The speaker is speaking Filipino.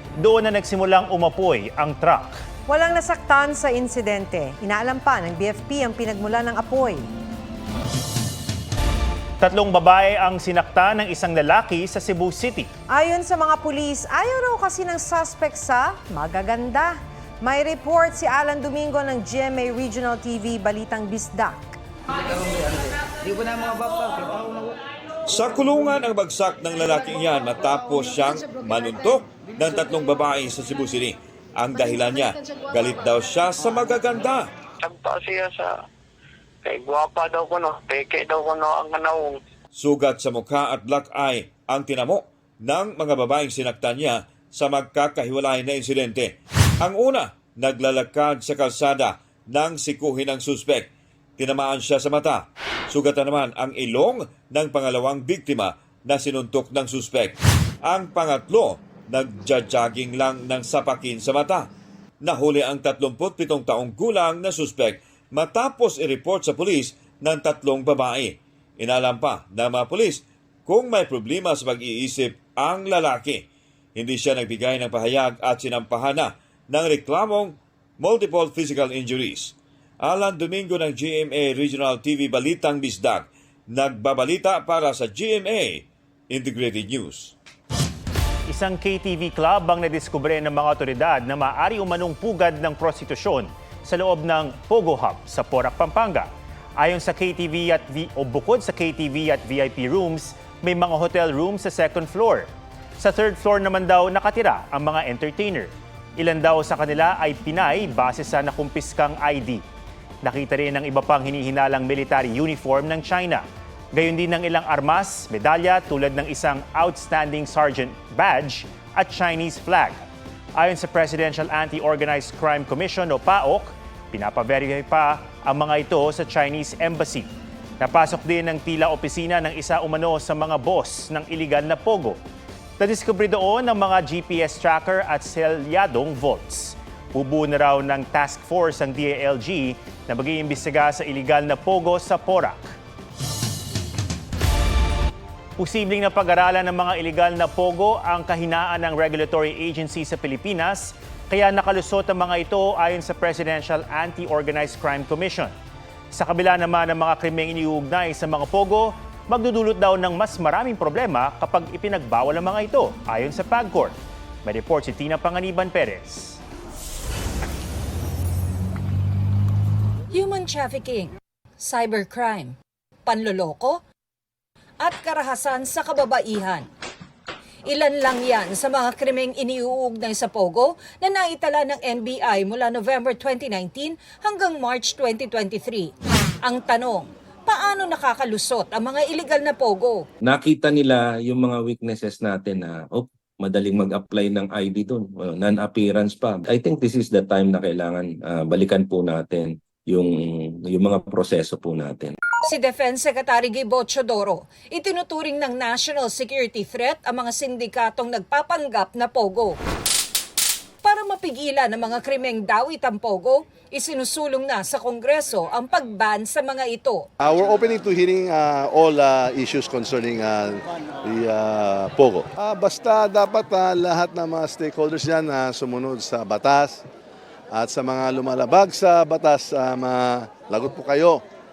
Doon na nagsimulang umapoy ang truck. Walang nasaktan sa insidente. Inaalam pa ng BFP ang pinagmula ng apoy. Tatlong babae ang sinakta ng isang lalaki sa Cebu City. Ayon sa mga pulis, ayaw raw kasi ng suspect sa magaganda. May report si Alan Domingo ng GMA Regional TV Balitang Bisdak. Sa kulungan ang bagsak ng lalaking yan matapos siyang manuntok ng tatlong babae sa Cebu City. Ang dahilan niya, galit daw siya sa magaganda. Sampa siya sa kay guwapa daw ko no, peke daw ko no ang kanawong. Sugat sa mukha at black eye ang tinamo ng mga babaeng sinaktan niya sa magkakahiwalay na insidente. Ang una, naglalakad sa kalsada nang sikuhin ng suspek. Tinamaan siya sa mata. Sugatan naman ang ilong ng pangalawang biktima na sinuntok ng suspek. Ang pangatlo, nagja-jogging lang ng sapakin sa mata. Nahuli ang 37 taong gulang na suspek matapos i-report sa pulis ng tatlong babae. Inalam pa ng mga pulis kung may problema sa pag-iisip ang lalaki. Hindi siya nagbigay ng pahayag at sinampahan na ng reklamong multiple physical injuries. Alan Domingo ng GMA Regional TV Balitang Bisdag, nagbabalita para sa GMA Integrated News. Isang KTV club ang nadiskubre ng mga otoridad na maaari umanong pugad ng prostitusyon sa loob ng Pogo Hub sa Porac, Pampanga. Ayon sa KTV at V o bukod sa KTV at VIP rooms, may mga hotel rooms sa second floor. Sa third floor naman daw nakatira ang mga entertainer. Ilan daw sa kanila ay Pinay base sa nakumpiskang ID. Nakita rin ang iba pang hinihinalang military uniform ng China. Gayon din ng ilang armas, medalya tulad ng isang Outstanding Sergeant Badge at Chinese flag. Ayon sa Presidential Anti-Organized Crime Commission o PAOK, pinapaverify pa ang mga ito sa Chinese Embassy. Napasok din ng tila opisina ng isa umano sa mga boss ng iligal na pogo. Nadiskubre doon ang mga GPS tracker at selyadong vaults. Bubuo na raw ng task force ang DALG na mag-iimbestiga sa iligal na pogo sa Porac. Posibleng na pag-aralan ng mga iligal na pogo ang kahinaan ng regulatory agency sa Pilipinas, kaya nakalusot ang mga ito ayon sa Presidential Anti-Organized Crime Commission. Sa kabila naman ng mga krimeng iniuugnay sa mga pogo, magdudulot daw ng mas maraming problema kapag ipinagbawal ang mga ito, ayon sa PAGCOR. May report si Tina Panganiban Perez. human trafficking, cybercrime, panloloko, at karahasan sa kababaihan. Ilan lang yan sa mga krimeng iniuugnay sa Pogo na naitala ng NBI mula November 2019 hanggang March 2023. Ang tanong, paano nakakalusot ang mga illegal na Pogo? nakita nila yung mga weaknesses natin na oh, madaling mag-apply ng ID doon, uh, non-appearance pa. I think this is the time na kailangan ah, balikan po natin yung yung mga proseso po natin. Si Defense Secretary Gibo Chodoro, itinuturing ng national security threat ang mga sindikatong nagpapanggap na Pogo. Para mapigilan ang mga krimeng dawit ang Pogo, isinusulong na sa Kongreso ang pagban sa mga ito. Uh, we're opening to hearing uh, all uh, issues concerning uh, the uh, POGO. Uh, basta dapat uh, lahat ng mga stakeholders dyan na sumunod sa batas at sa mga lumalabag sa batas, uh, mga lagot po kayo